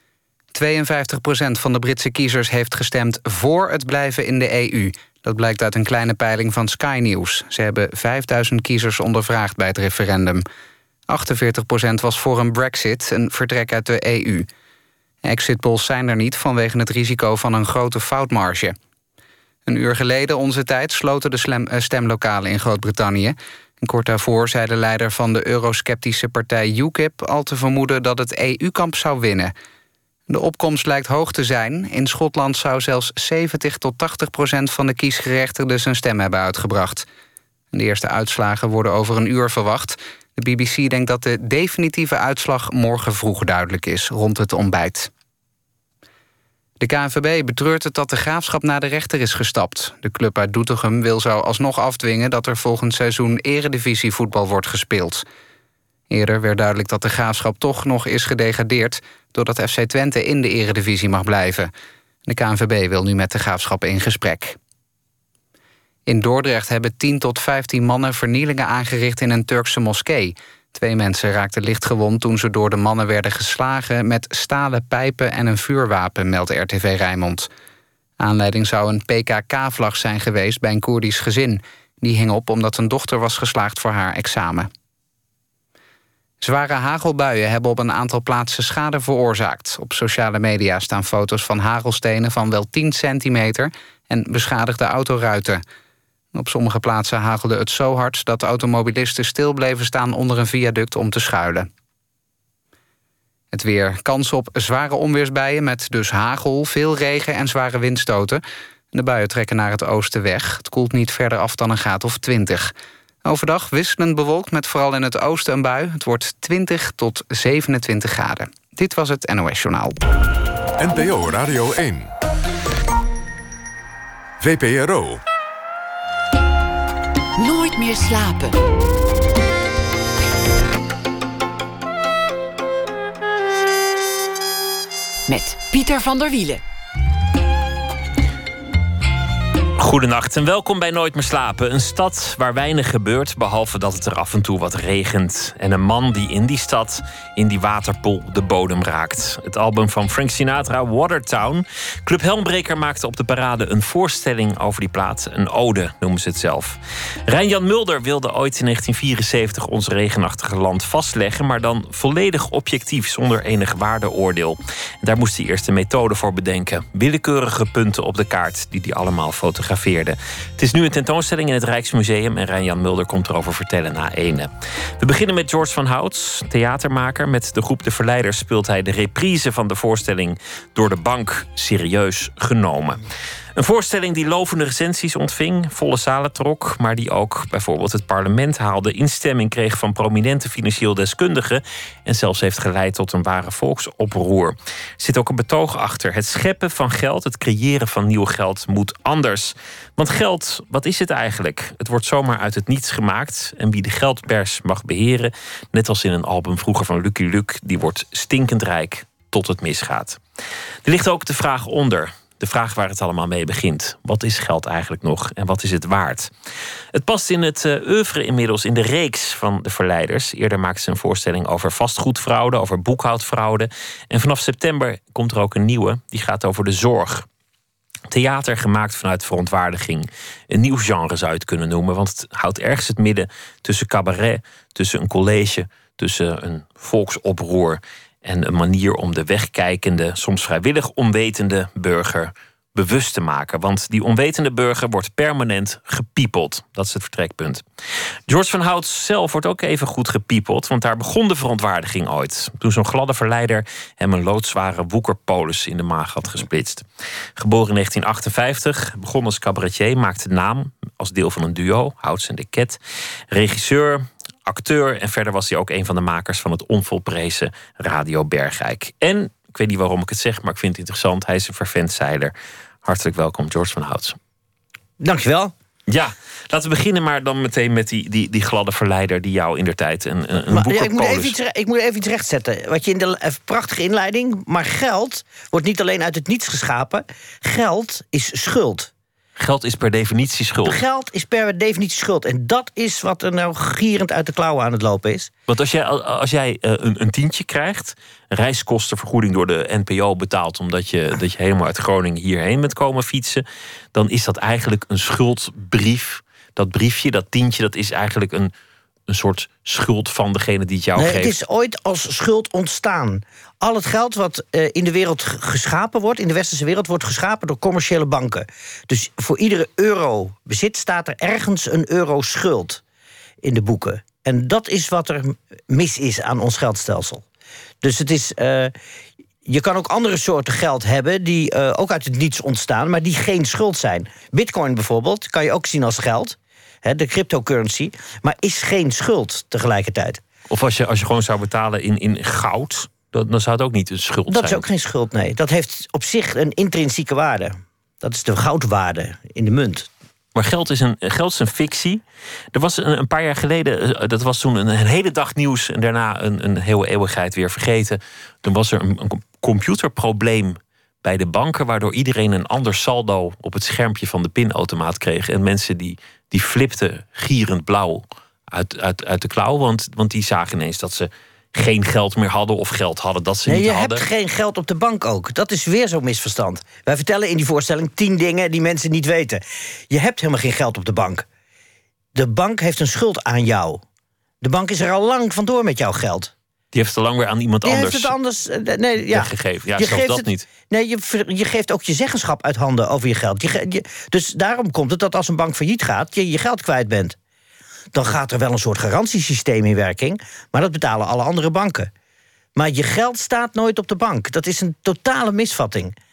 52% van de Britse kiezers heeft gestemd voor het blijven in de EU. Dat blijkt uit een kleine peiling van Sky News. Ze hebben 5000 kiezers ondervraagd bij het referendum. 48% was voor een brexit, een vertrek uit de EU. Exitpolls zijn er niet vanwege het risico van een grote foutmarge. Een uur geleden onze tijd sloten de eh, stemlokalen in Groot-Brittannië. Kort daarvoor zei de leider van de eurosceptische partij UKIP... al te vermoeden dat het EU-kamp zou winnen. De opkomst lijkt hoog te zijn. In Schotland zou zelfs 70 tot 80 procent van de kiesgerechtigden... zijn stem hebben uitgebracht. De eerste uitslagen worden over een uur verwacht. De BBC denkt dat de definitieve uitslag morgen vroeg duidelijk is... rond het ontbijt. De KNVB betreurt het dat de graafschap naar de rechter is gestapt. De club uit Doetinchem wil zo alsnog afdwingen... dat er volgend seizoen eredivisievoetbal wordt gespeeld. Eerder werd duidelijk dat de graafschap toch nog is gedegradeerd... doordat FC Twente in de eredivisie mag blijven. De KNVB wil nu met de graafschap in gesprek. In Dordrecht hebben 10 tot 15 mannen vernielingen aangericht in een Turkse moskee... Twee mensen raakten lichtgewond toen ze door de mannen werden geslagen... met stalen pijpen en een vuurwapen, meldt RTV Rijnmond. Aanleiding zou een PKK-vlag zijn geweest bij een Koerdisch gezin. Die hing op omdat een dochter was geslaagd voor haar examen. Zware hagelbuien hebben op een aantal plaatsen schade veroorzaakt. Op sociale media staan foto's van hagelstenen van wel 10 centimeter... en beschadigde autoruiten. Op sommige plaatsen hagelde het zo hard dat automobilisten stil bleven staan onder een viaduct om te schuilen. Het weer. Kans op zware onweersbuien met dus hagel, veel regen en zware windstoten. De buien trekken naar het oosten weg. Het koelt niet verder af dan een graad of 20. Overdag wisselend bewolkt met vooral in het oosten een bui. Het wordt 20 tot 27 graden. Dit was het NOS Journaal. NPO Radio 1. VPRO. Meer slapen. Met Pieter van der Wielen. Goedenacht en welkom bij Nooit meer slapen. Een stad waar weinig gebeurt, behalve dat het er af en toe wat regent. En een man die in die stad, in die waterpoel, de bodem raakt. Het album van Frank Sinatra, Watertown. Club Helmbreker maakte op de parade een voorstelling over die plaat. Een ode, noemen ze het zelf. Rijn-Jan Mulder wilde ooit in 1974 ons regenachtige land vastleggen... maar dan volledig objectief, zonder enig waardeoordeel. daar moest hij eerst een methode voor bedenken. Willekeurige punten op de kaart die hij allemaal fotografeerde het is nu een tentoonstelling in het Rijksmuseum en Rijn-Jan Mulder komt erover vertellen na ene. We beginnen met George van Houts, theatermaker. Met de groep De Verleiders speelt hij de reprise van de voorstelling Door de Bank serieus genomen. Een voorstelling die lovende recensies ontving, volle zalen trok, maar die ook bijvoorbeeld het parlement haalde, instemming kreeg van prominente financieel deskundigen en zelfs heeft geleid tot een ware volksoproer. Er zit ook een betoog achter. Het scheppen van geld, het creëren van nieuw geld moet anders. Want geld, wat is het eigenlijk? Het wordt zomaar uit het niets gemaakt en wie de geldpers mag beheren, net als in een album vroeger van Lucky Luke, die wordt stinkend rijk tot het misgaat. Er ligt ook de vraag onder de vraag waar het allemaal mee begint. Wat is geld eigenlijk nog en wat is het waard? Het past in het uh, oeuvre inmiddels in de reeks van de verleiders. Eerder maakten ze een voorstelling over vastgoedfraude, over boekhoudfraude. En vanaf september komt er ook een nieuwe, die gaat over de zorg. Theater gemaakt vanuit verontwaardiging. Een nieuw genre zou je het kunnen noemen, want het houdt ergens het midden tussen cabaret, tussen een college, tussen een volksoproer en een manier om de wegkijkende, soms vrijwillig onwetende burger bewust te maken. Want die onwetende burger wordt permanent gepiepeld. Dat is het vertrekpunt. George van Hout zelf wordt ook even goed gepiepeld, want daar begon de verontwaardiging ooit. Toen zo'n gladde verleider hem een loodzware woekerpolis in de maag had gesplitst. Geboren in 1958, begon als cabaretier, maakte naam als deel van een duo, Houts en de Ket. Regisseur, acteur en verder was hij ook een van de makers van het onvolprezen Radio Bergijk. En, ik weet niet waarom ik het zeg, maar ik vind het interessant, hij is een vervent zeiler. Hartelijk welkom, George van Houts. Dankjewel. Ja, laten we beginnen maar dan meteen met die, die, die gladde verleider die jou in der tijd een, een maar, ja, ik, moet even iets, ik moet even iets rechtzetten. Wat je in de prachtige inleiding, maar geld wordt niet alleen uit het niets geschapen. Geld is schuld. Geld is per definitie schuld. Geld is per definitie schuld. En dat is wat er nou gierend uit de klauwen aan het lopen is. Want als jij, als jij eh, een, een tientje krijgt, reiskostenvergoeding door de NPO betaalt, omdat je, dat je helemaal uit Groningen hierheen bent komen fietsen, dan is dat eigenlijk een schuldbrief. Dat briefje, dat tientje, dat is eigenlijk een, een soort schuld van degene die het jou Nee, geeft. het is ooit als schuld ontstaan. Al het geld wat eh, in de wereld geschapen wordt, in de westerse wereld, wordt geschapen door commerciële banken. Dus voor iedere euro bezit staat er ergens een euro schuld in de boeken. En dat is wat er mis is aan ons geldstelsel. Dus het is. eh, je kan ook andere soorten geld hebben die eh, ook uit het niets ontstaan, maar die geen schuld zijn. Bitcoin bijvoorbeeld kan je ook zien als geld, de cryptocurrency, maar is geen schuld tegelijkertijd. Of als je, als je gewoon zou betalen in, in goud, dan, dan zou het ook niet een schuld Dat zijn. is ook geen schuld, nee. Dat heeft op zich een intrinsieke waarde. Dat is de goudwaarde in de munt. Maar geld is een, geld is een fictie. Er was een, een paar jaar geleden, eh, dat was toen een, een hele dag nieuws en daarna een, een hele eeuwigheid weer vergeten. Toen was er een, een computerprobleem bij de banken, waardoor iedereen een ander saldo op het schermpje van de pinautomaat kreeg. En mensen die, die flipten gierend blauw uit, uit, uit de klauw, want, want die zagen ineens dat ze geen geld meer hadden of geld hadden dat ze Nee, niet je hadden. hebt geen geld op de bank ook. Dat is weer zo'n misverstand. Wij vertellen in die voorstelling tien dingen die mensen niet weten. Je hebt helemaal geen geld op de bank. De bank heeft een schuld aan jou. De bank is er al lang vandoor met jouw geld. Die heeft het al lang weer aan iemand Die anders heeft het anders. eh, Nee, ja. weggegeven. Ja, Je zelfs geeft dat het- niet. Nee, je, je geeft ook je zeggenschap uit handen over je geld. Je, je- dus daarom komt het dat als een bank failliet gaat, je je geld kwijt bent. Dan gaat er wel een soort garantiesysteem in werking, maar dat betalen alle andere banken. Maar je geld staat nooit op de bank. Dat is een totale misvatting.